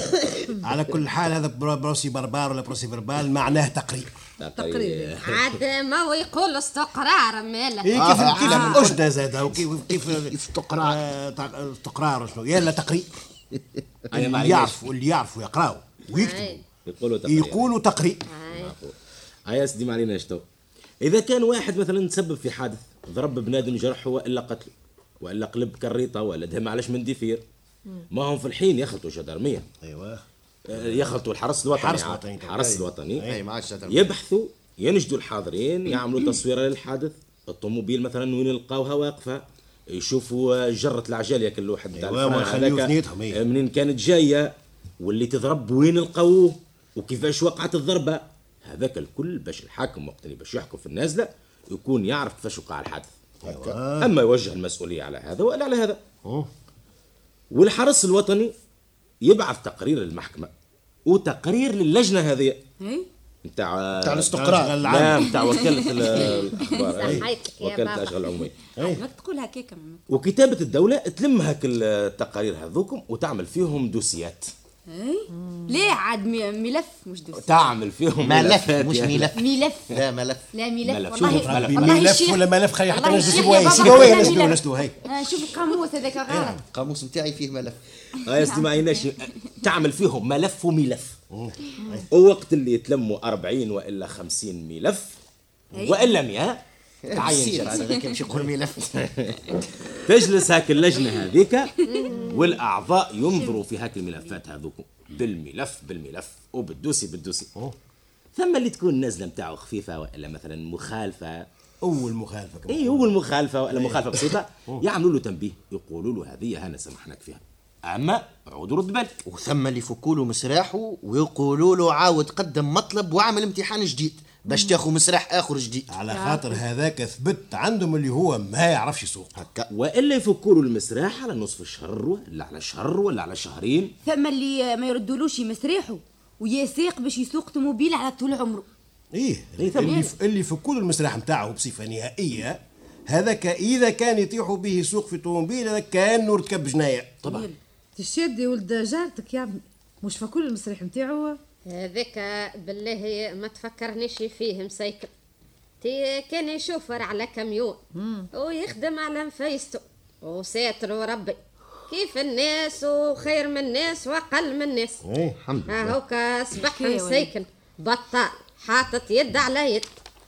على كل حال هذا برو- بروسي بربار ولا بروسي فيربال معناه تقرير تقريبا. عاد ما هو يقول استقرار ماله هي آه، كيف كيف آه. زادة؟ وكيف كيف استقرار. آه، تق- استقرار شنو يلا تقرير اللي عليناش. يعرفوا اللي يعرفوا يقراوا. ويكتبوا. يقولوا تقرير يقولوا تقرير هيا سيدي ما عليناش تو. إذا كان واحد مثلا تسبب في حادث ضرب بنادم جرحه وإلا قتله وإلا قلب كريطة ولا دهم علاش من ديفير ما هم في الحين يخلطوا جدرمية أيوه آه، يخلطوا الحرس الوطني الحرس. الوطني. الحرس أي. الوطني أي ما. يبحثوا ينجدوا الحاضرين يعملوا تصويره للحادث الطوموبيل مثلا وين يلقاوها واقفة يشوفوا جرة العجال ياك الواحد تاع أيوة، إيه. منين كانت جاية واللي تضرب وين لقوه وكيفاش وقعت الضربة هذاك الكل باش الحاكم وقت اللي باش يحكم في النازلة يكون يعرف كيفاش وقع الحادث أيوة. أما يوجه المسؤولية على هذا والا على هذا والحرس الوطني يبعث تقرير للمحكمة. وتقرير للجنة هذه. اي نتاع تاع الاستقرار. لا نتاع وكالة ال- الأخبار. وكالة. الأشغال العمومية. ماك تقول هكاك. وكتابة الدولة تلم هاك التقارير هذوكم وتعمل فيهم دوسيات. ليه عاد ملف؟ مش دوس تعمل فيهم ملف مش يا ملف. ملف. لا ملف. لا ملف. ملف. والله شوف ملف. ولا ملف؟ خلي حتى ينزلوا ملف. ينزلوا هاي آه، شوف القاموس هذاك غلط. القاموس نتاعي فيه ملف. آه يا سيدي ما عيناش تعمل فيهم ملف وملف. ووقت اللي يتلموا 40 وإلا 50 ملف وإلا 100 تعين سير جلسة. هذا يمشي يقول ملف تجلس هاك اللجنة هذيك والأعضاء ينظروا في هاك الملفات هذوك. بالملف بالملف وبالدوسي بالدوسي. ثم اللي تكون النازلة نتاعو خفيفة ولا مثلا مخالفة. أول مخالفة كما اي هو المخالفة ولا مخالفة بسيطة. يعملوا له تنبيه. يقولوا له هذه هنا سمحناك فيها. أما عود رد بالك. وثم اللي يفكوا له مسراحه ويقولوا له عاود قدم مطلب واعمل امتحان جديد. باش تاخذ مسراح آخر جديد. على خاطر هذاك ثبت عندهم اللي هو ما يعرفش يسوق. هكا. وإلا يفكوا له المسراح على نصف الشهر ولا على شهر ولا على شهرين. ثم اللي ما يردولوش مسريحه ويسيق باش يسوق طوموبيل على طول عمره. إيه إيه، اللي اللي يفكوا له المسرح نتاعو بصفة نهائية هذاك إذا كان يطيحوا به يسوق في طوموبيل هذا كانه ركب جناية. طبعا. تشد يا ولد جارتك يا ابني. مش فكل المسرح نتاعو؟ هذاك بالله ما تفكرنيش فيه مسيكل تي كان يشوفر على كميون ويخدم على مفيسته وساتر وربي. كيف الناس وخير من الناس وأقل من الناس. إيه الحمد لله. ها هوكا صبح ولا؟ مسيكن بطال. حاطط يد على يد.